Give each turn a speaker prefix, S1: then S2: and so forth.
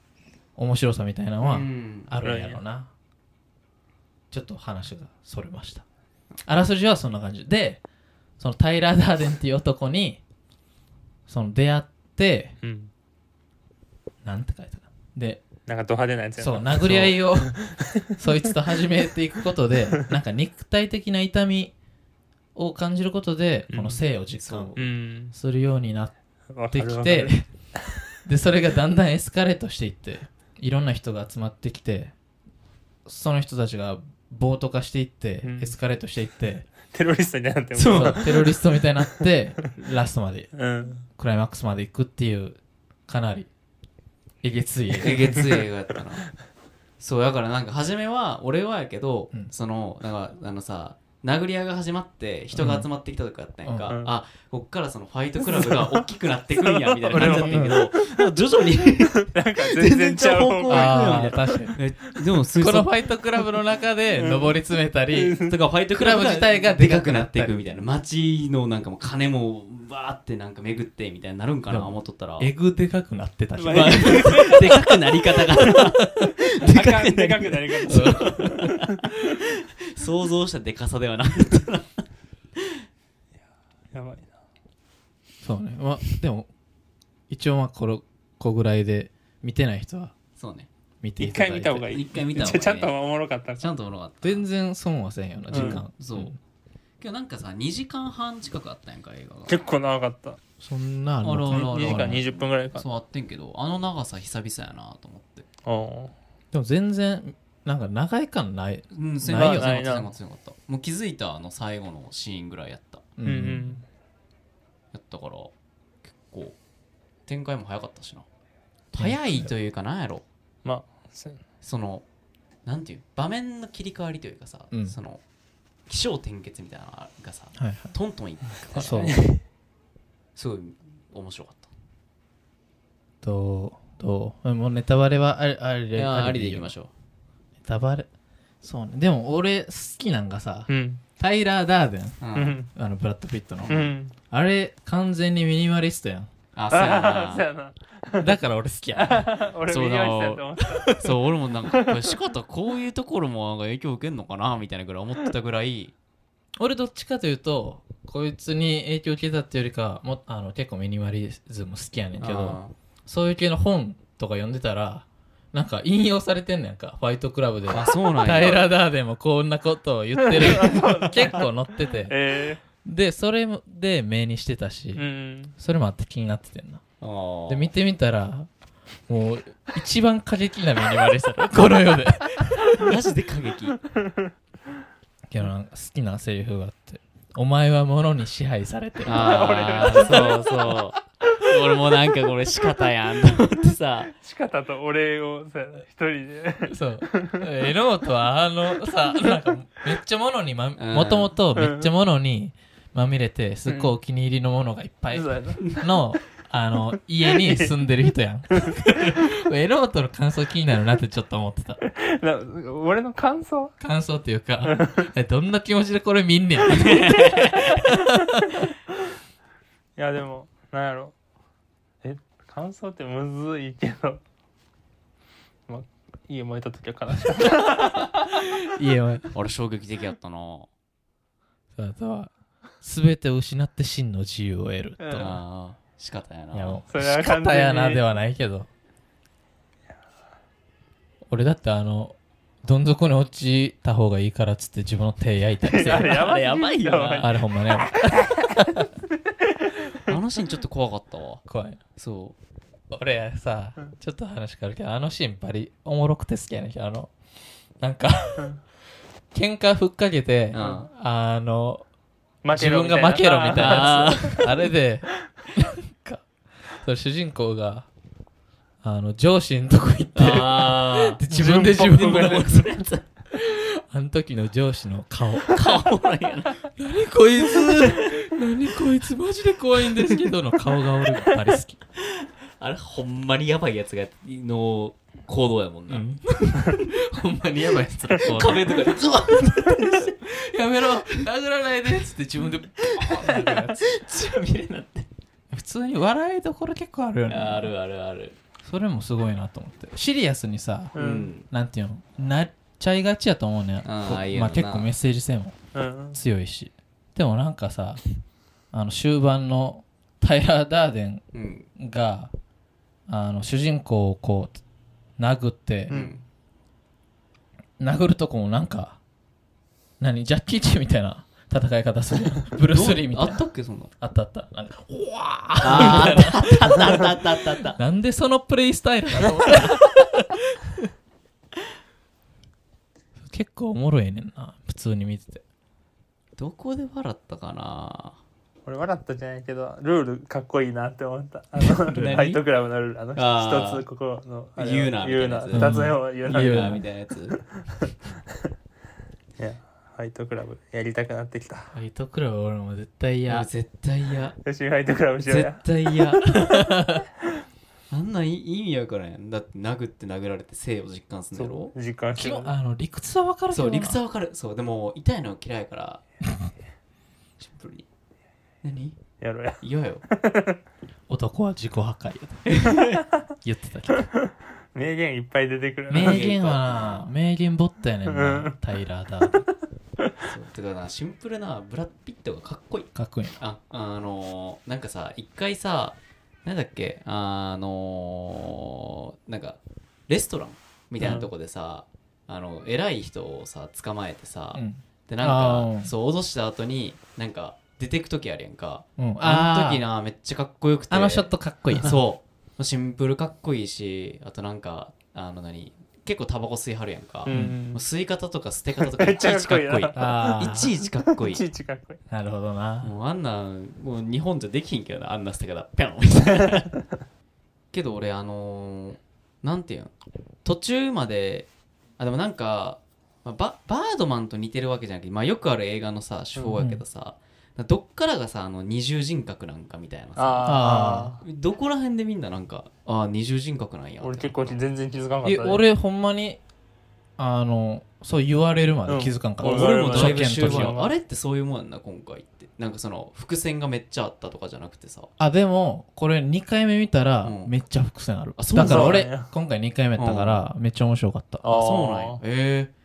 S1: 面白さみたいなのは、
S2: うん
S1: あるんやろなちょっと話がそれましたあらすじはそんな感じでそのタイラー・ダーデンっていう男にその出会って
S3: うん
S1: なんて書いたかで
S3: なんかド派手なやつやな
S1: そう殴り合いをそいつと始めていくことでなんか肉体的な痛みを感じることで
S3: うん
S1: この性を実
S2: そ
S1: 感
S3: うん
S1: するようになっ
S3: わか
S1: て
S3: るわ
S1: き
S3: か
S1: て
S3: る
S1: でそれがだんだんエスカレートしていっていろんな人が集まってきてその人たちが暴徒化していって、
S3: うん
S1: エスカレートしていって
S3: テロリストになっても
S1: そ、うテロリストみたいになって ラストまで
S3: うん、
S1: クライマックスまで行くっていうかなりえげつい映
S2: えげつい映画やったなそうだからなんか初めは俺はやけど、
S1: うん
S2: そのなんかあのさ殴り合いが始まって人が集まってきたとかやったんやんか、
S3: うんうん
S2: あこっからそのファイトクラブが大きくなってくんやみたいな感じだったんやけ
S1: 俺
S2: どでも徐々に
S3: なんか全然ちゃう
S2: 全然ちゃう
S3: 方
S2: 方向
S3: 向
S1: 画ああ確かに
S2: えでも水
S1: この
S2: 槽
S1: ファイトクラブの中で上り詰めたり
S2: とかファイトクラブ自体がでかくなっていくみたいな街のなんかもう金もバーってなんか巡ってみたいになるんか
S1: で
S2: な
S1: も
S2: 思っとったら
S1: えぐでかくなってたし
S3: ま あ
S2: まあでかくなり方が で
S3: あかんで
S2: か
S3: か
S2: くな
S3: くな
S2: り
S3: り方
S2: 想像したでかさではない
S3: やばい
S1: そうねまあでも一応まあこの子ぐらいで見てない人は
S2: そうね
S1: 見てい
S3: 一
S1: ただいて
S3: 回見た方がいい
S2: 一回見た方がいい
S3: ちゃちゃんとおもろかった
S2: ちゃんとおもろかった
S1: 全然損はせんよな時間、
S2: そう今日なんかさ2時間半近くあったやんか映画が
S3: 結構長かった
S1: そんなあんの
S2: あらあら
S3: 2時間20分ぐらいか
S2: そうあってんけどあの長さ久々やなと思って
S3: お
S1: でも全然なんか長い感ない、
S2: うん
S1: せ
S2: せ
S1: ん
S2: ん
S1: か
S2: か
S1: っ
S2: ったたせ
S3: ない
S2: ん
S3: な
S2: かったせんかったもう気づいたあの最後のシーンぐらいやった
S1: う
S3: うんうん
S2: やったから結構展開も早かったしな早いというかなんやろ
S3: まあそう
S2: そのなんていう場面の切り替わりというかさ、
S1: うん
S2: その起承転結みたいなのがさ
S1: はい
S2: トントンいく
S1: は
S2: か
S1: い
S2: ら
S1: そう
S2: すごい面白かった
S1: どうどうもうネタバレはありあり
S2: い
S1: で
S2: やありでい
S1: い
S2: きま
S1: ょ
S2: しょ
S1: うネタバレそうねでも俺好きなんがさ、
S3: うん
S1: タイラー・ダーデン
S2: う、う、
S3: うんん
S1: あのブラッド・ピットの、
S3: うん
S1: あれ完全にミニマリストや
S2: あ そうや
S3: ああそう
S2: な
S3: や な
S1: んだから俺好きやん
S3: 俺
S2: そう
S3: 見
S2: だ
S3: に行ってたと思った
S2: そう俺もなんかこれ仕方こういうところもなんか影響受けんのかなみたいなぐらい思ってたぐらい
S1: 俺どっちかというとこいつに影響受けたっていうよりかもあの結構ミニマリズム好きやねんけど
S2: あ
S1: そういう系の本とか読んでたら、なんか引用されてんねんか、ファイトクラブで。
S2: ーあそうなん
S1: タイ
S2: や
S1: ラー・ダーデンもこんなことを言ってる。 結構載ってて。
S3: え
S1: で、それで目にしてたし
S3: え、うん
S1: それもあって気になっててんな。
S2: あー
S1: で、見てみたら、もう、一番過激な目にまれし た。この世で。
S2: マジで過激
S1: けどなんか好きなセリフがあって、お前は物に支配されてる。
S2: ああそうそう俺もなんかこれ仕方やんと思ってさ
S3: 仕方とお礼をそうやな一人で
S1: そう。エロートはあのさ、なんかめっちゃ物にま、
S2: うん
S1: もともとめっちゃ物にまみれて、すっごいお気に入りのものがいっぱい
S3: そうやな
S1: の、あの、家に住んでる人や ん。エロートの感想気になるなってちょっと思ってた。
S3: な俺の感想
S1: 感想っていうか、えどんな気持ちでこれ見んねや。
S3: いやでもなんやろえ感想ってむずいけどまあ家燃えた時は悲しかった
S1: 家は。
S2: 俺衝撃的やったな
S1: そうあとは、すべてを失って真の自由を得ると。
S3: うん
S1: い
S2: ああ仕方やな
S1: やもう、
S3: それは
S1: 仕
S3: 完全に
S1: 方やなではないけど。俺だってあの、どん底に落ちた方がいいからっつって自分の手焼いたりして
S3: あれやばすぎる
S2: あれやばいよな
S1: あれほんまね、
S2: あのシーンちょっと怖かったわ
S1: 怖い。
S2: そう
S1: 俺さ、ちょっと話変わるけど、あのシーンバリおもろくて好きやねんけど、あの、なんか、喧嘩ふっかけて、
S2: うん
S1: あの、
S3: 負
S1: 自
S3: けろ
S1: 分が
S3: みたいな
S1: 負けろみたいな
S2: あ
S1: あれでなんかそれ主人公があの上司のとこ行って
S2: あ
S1: で自分で自分の
S3: 順番
S1: も
S3: を
S1: つれたあの時の上司の 顔
S2: あおもろいやな
S1: 何こいつ何こいつマジで怖いんですけどの顔が俺があれ好 き、
S2: あれほんまにやばいやつがの行動やもんな、
S1: ほんまにやばいやつの顔
S2: 壁とかでズワ
S1: やめろ殴らないでっつって自分でボーンって殴るやつ
S2: ッ見れなって
S1: 普通に笑いどころ結構あるよね
S2: あるあるある
S1: それもすごいなと思ってシリアスにさ
S2: う、
S3: うんん
S1: なんていうのなっちゃいがちやと思うねん
S2: あーああいうの
S1: ま
S2: な
S1: あ結構メッセージ性も
S3: うん
S1: 強いしでもなんかさあの終盤のタイラー・ダーデン
S2: うん
S1: があの主人公をこう殴って
S2: う
S3: うんん、
S1: 殴るとこもなんか何ジャッキー・チェンみたいな戦い方す るやんブルース・リーみたい
S2: あ
S1: な
S2: ったっけそんな
S1: あったあったなんかうわー
S2: ああったあったあったあったあった
S1: なんでそのプレイスタイル だと思った結構おもろいねんな普通に見てて
S2: どこで笑ったかな
S3: 俺笑ったじゃないけどルールかっこいいなって思ったあのフ
S1: 何
S3: ァイトクラブのルールあの
S2: あー
S3: 一つここのあれを
S2: 言うなみた
S3: 言う
S2: いな
S3: な
S2: やつ
S3: 二つ目は言うな
S1: うん
S3: い
S1: 言う
S2: あーみたいなやつ
S3: やファイトクラブやりたくなってきた
S1: ファイトクラブ俺も絶対
S2: いや
S1: 嫌
S2: 絶対嫌
S3: よしファイトクラブしよう
S2: 絶
S3: や
S2: 対嫌 あんなんい意味わからんやんだって殴って殴られて性を実感するんだろ
S3: 実感し
S1: 基
S3: よ
S1: 本あの理屈は分かるけ
S2: そ
S1: ど
S2: う
S1: な
S2: 理屈はわかるそうでも痛いの嫌いからシンプルに何
S3: うやろうや
S2: 嫌よ
S1: 男は自己破壊や で言ってたけど
S3: 名言いっぱい出てくるな
S1: 名言はな名言ボットやねんなタイラーだ
S2: そうてかなシンプルなブラッドピットがかっこいい
S1: かっこいい
S2: あ
S1: な
S2: あのーなんかさ一回さなんだっけあのーなんかレストランみたいなとこでさ、あの偉い人をさ捕まえてさ、
S1: うん
S2: でなん
S1: あ
S2: か
S1: ー
S2: そう脅した後になんか出てく時あるやんか
S1: うん
S2: あの時
S1: ー
S2: なめっちゃかっこよくて
S1: あのショットかっこいい
S2: そうシンプルかっこいいしあとなんかあの何結構タバコ吸いはるやんか、
S3: う
S2: も
S3: ん
S2: う吸い方とか捨て方とか
S3: め
S2: い
S3: っ
S2: ち
S3: ちゃ
S2: い
S3: かっ
S2: ちか
S3: こ
S2: っ
S3: いいな
S2: こいい
S1: あー
S2: いちいちかっこい
S3: い
S2: い
S3: ちいちかっこいい
S1: なるほどな
S2: もうあんなもう日本じゃできひんけどなあんな捨て方ピョンみたいな けど俺あのーなんていうん途中まであでもなんか、まあ、ババードマンと似てるわけじゃなくて、まあ、よくある映画のさ手法やけどさ、どっからがさあの二重人格なんかみたいなさ
S3: あ
S2: どこら辺でみんななんかああ二重人格なんや
S3: あ俺
S2: って
S3: 結構全然気づかなかっ
S1: え
S3: たで
S1: 俺ほんまにあのそう言われるまで気づかんかった、
S3: うん
S2: 俺もだいぶ
S1: 初
S2: 終
S1: 見の時
S2: 盤
S1: は
S2: あれってそういうもんやんな今回ってなんかその伏線がめっちゃあったとかじゃなくてさ
S1: あでもこれ2回目見たら
S2: うん
S1: めっちゃ伏線ある、
S2: あそう
S1: だから
S3: そう
S1: 俺
S3: なんや
S1: 今回2回目やったからめっちゃ面白かった、
S3: あー
S2: そうなんやえ